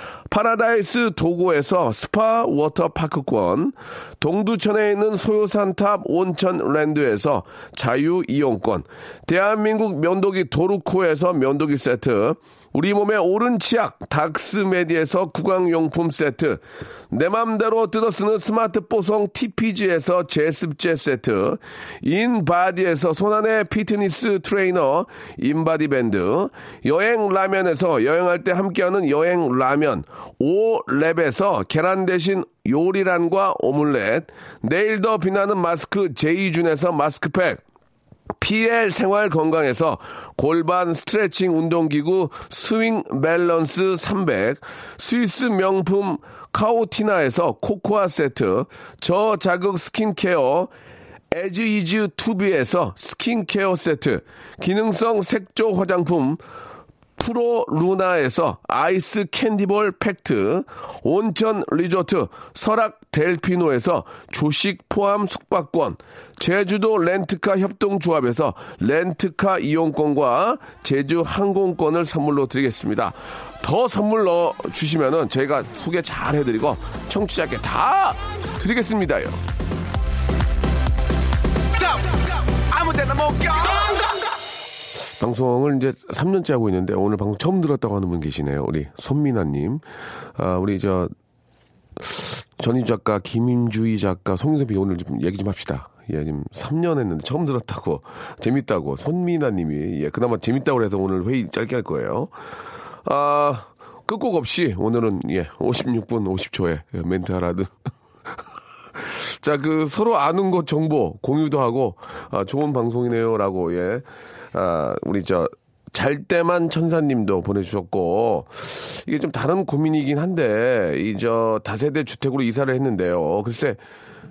파라다이스 도고에서 스파 워터파크권, 동두천에 있는 소요산탑 온천랜드에서 자유이용권, 대한민국 면도기 도루코에서 면도기 세트, 우리 몸의 오른 치약 닥스메디에서 구강용품 세트, 내 맘대로 뜯어 쓰는 스마트 뽀송 TPG에서 제습제 세트, 인바디에서 손안의 피트니스 트레이너 인바디 밴드, 여행 라면에서 여행할 때 함께하는 여행 라면, 오랩에서 계란 대신 요리란과 오믈렛, 내일 더 빛나는 마스크 제이준에서 마스크팩, PL 생활 건강에서 골반 스트레칭 운동기구 스윙 밸런스 300, 스위스 명품 카오티나에서 코코아 세트, 저자극 스킨케어, 에즈 이즈 투비에서 스킨케어 세트, 기능성 색조 화장품, 프로 루나에서 아이스 캔디볼 팩트, 온천 리조트 설악 델피노에서 조식 포함 숙박권, 제주도 렌트카 협동조합에서 렌트카 이용권과 제주 항공권을 선물로 드리겠습니다. 더 선물 넣어 주시면은 제가 소개 잘 해드리고 청취자께 다 드리겠습니다요. 방송을 이제 3년째 하고 있는데 오늘 방송 처음 들었다고 하는 분 계시네요. 우리 손민아님, 아, 우리 저 전희 작가, 김임주희 작가, 송윤섭이 오늘 좀 얘기 좀 합시다. 예, 지금 3년 했는데 처음 들었다고 재밌다고 손미나 님이 예, 그나마 재밌다고 해서 오늘 회의 짧게 할 거예요. 아, 끝곡 없이 오늘은 예, 56분 50초에 멘트 하라든 자, 그 서로 아는 것 정보 공유도 하고 아, 좋은 방송이네요라고 예. 아, 우리 저 잘 때만 천사님도 보내주셨고 이게 좀 다른 고민이긴 한데 이 저 다세대 주택으로 이사를 했는데요. 글쎄